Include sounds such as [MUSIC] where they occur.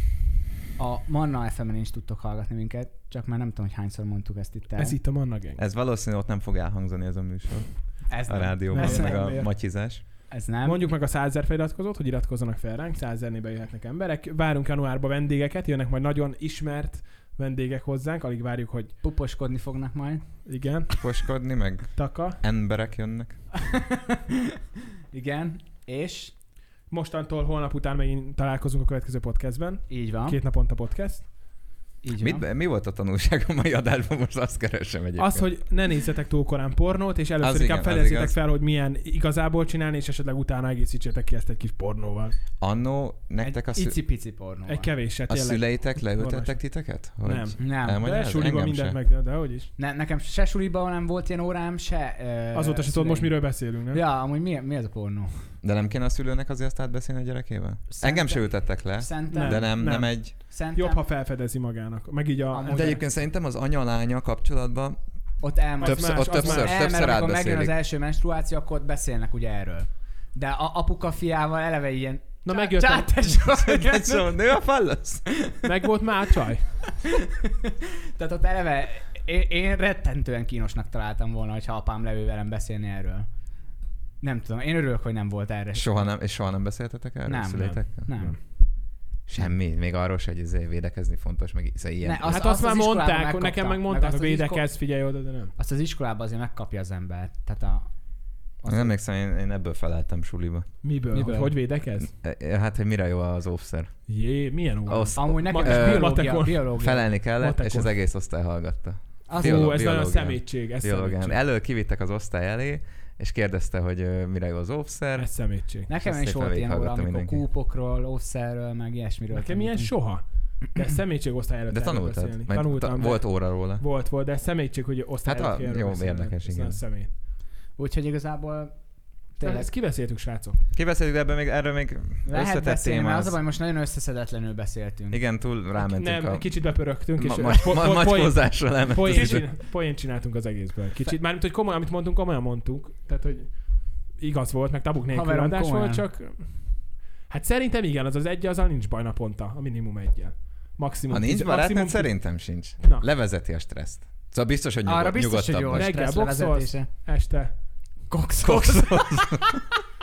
a Manna FM-en is tudtok hallgatni minket, csak már nem tudom, hogy hányszor mondtuk ezt itt el. Ez itt a Manna Gang. Ez valószínű, ott nem fog elhangzani ez a műsor. ez A nem. rádióban, Ez meg nem a ér. matyizás. Ez nem. Mondjuk meg a százer feliratkozót, hogy iratkozzanak fel ránk, százernél bejöhetnek emberek. Várunk januárba vendégeket, jönnek majd nagyon ismert vendégek hozzánk, alig várjuk, hogy Puposkodni fognak majd. [LAUGHS] igen, Koskodni, meg taka. emberek jönnek. Igen. És Mostantól holnap után megint találkozunk a következő podcastben. így van. Két naponta podcast. Így van. Mit, mi volt a tanulság a mai adásban? Most azt keresem egyébként. Az, hogy ne nézzetek túl korán pornót, és először Az inkább igen, az fedezzétek igaz. fel, hogy milyen igazából csinálni, és esetleg utána egészítsétek ki ezt egy kis pornóval. Annó nektek a, egy szü- icipici pornó. Egy kevéset, a tényleg. szüleitek leültettek Normális. titeket? Hogy Nem. Nem. elmondja De ez? suliba Engem mindent se. meg, de hogy is. Ne, nekem se suliban nem volt ilyen órám, se... ö, Azóta se tudod most szüleim. miről beszélünk, nem? Ja, amúgy mi, mi ez a pornó? De nem kéne a szülőnek azért azt átbeszélni a gyerekével? Szerintem- Engem se ültettek le, Szerintem, de nem, nem nem. egy szerintem Jobb, ha felfedezi magának. Meg így a... Amúgy. De egyébként szerintem az anya-lánya [LAUGHS] kapcsolatban ott elmondom. többször, más, az ott többször, más. el, többször mert amikor megjön az átbeszélik. első menstruáció, akkor ott beszélnek ugye erről. De a apuka fiával eleve ilyen... Na csá- megjött a- csátás [LAUGHS] vagy. Egy szó, nő a fallasz? Meg volt már csaj. Tehát ott eleve én, én rettentően kínosnak találtam volna, hogyha apám leül velem beszélni erről. Nem tudom, én örülök, hogy nem volt erre. Soha nem, és soha nem beszéltetek erről Nem, nem, szüleitekkel? Nem. Semmi, még arról se, hogy izé védekezni fontos, meg izé ilyen. Ne, Ne, Az, az- hát azt, azt azt már az iskolában mondták, megkapta. nekem Meg meg mondták, azt hogy az isko- védekezz, figyelj oda, de nem. Azt az iskolában azért megkapja az ember. Tehát a... Az nem emlékszem, én, én ebből felálltam suliba. Miből? Miből? Miből? Hogy védekez? E, e, Hát, hogy mire jó az offszer. Jé, milyen óra? Azt Amúgy nekem Ma- is ö, biológia, matekon. biológia. felelni kellett, Matekon. és az egész osztály hallgatta. Az, Ó, bioló- ez nagyon biológián. szemétség, ez Biológán. szemétség. Elől kivittek az osztály elé, és kérdezte, hogy ö, mire jó az offszer. Ez szemétség. nekem Ezt is szépen volt ilyen óra, végighallgatta amikor mindenki. kúpokról, ószerről, meg ilyesmiről. Nekem ilyen tanultunk. soha. [CLEARS THROAT] De szemétség osztály előtt De erről tanultad? beszélni. Mert Tanultam. ta- de- Volt óra róla. Volt, volt, de szemétség, hogy osztály Hát a- előtt kell erről jó, beszélni. érdekes, Ez igen. nagyon Személy. Úgyhogy igazából Tényleg. tényleg Ezt kibeszéltük, srácok. Kibeszéljük, de ebben még, erről még lehet összetett beszélni, téma. mert az ez. a baj, most nagyon összeszedetlenül beszéltünk. Igen, túl rámentünk Nem, a kicsit bepörögtünk, és ma- po- ma- po- ma- poén- macskózásra poén lementünk. csin- poén csináltunk az egészből. Kicsit, mármint, hogy komolyan, amit mondtunk, komolyan mondtuk. Tehát, hogy igaz volt, meg tabuk nélkül Haverom, adás komolyan. volt, csak... Hát szerintem igen, az az egy, azzal nincs baj naponta, a minimum egyel. Maximum. Ha nincs tíz- barátnőd, maximum tíz- szerintem sincs. Na. Levezeti a stresszt. Szóval biztos, hogy nyugod, Arra biztos, hogy nyugodtabb jó a vagy. vagy. Reggel stressz boxolsz. levezetése. [LAUGHS] Este. Cox.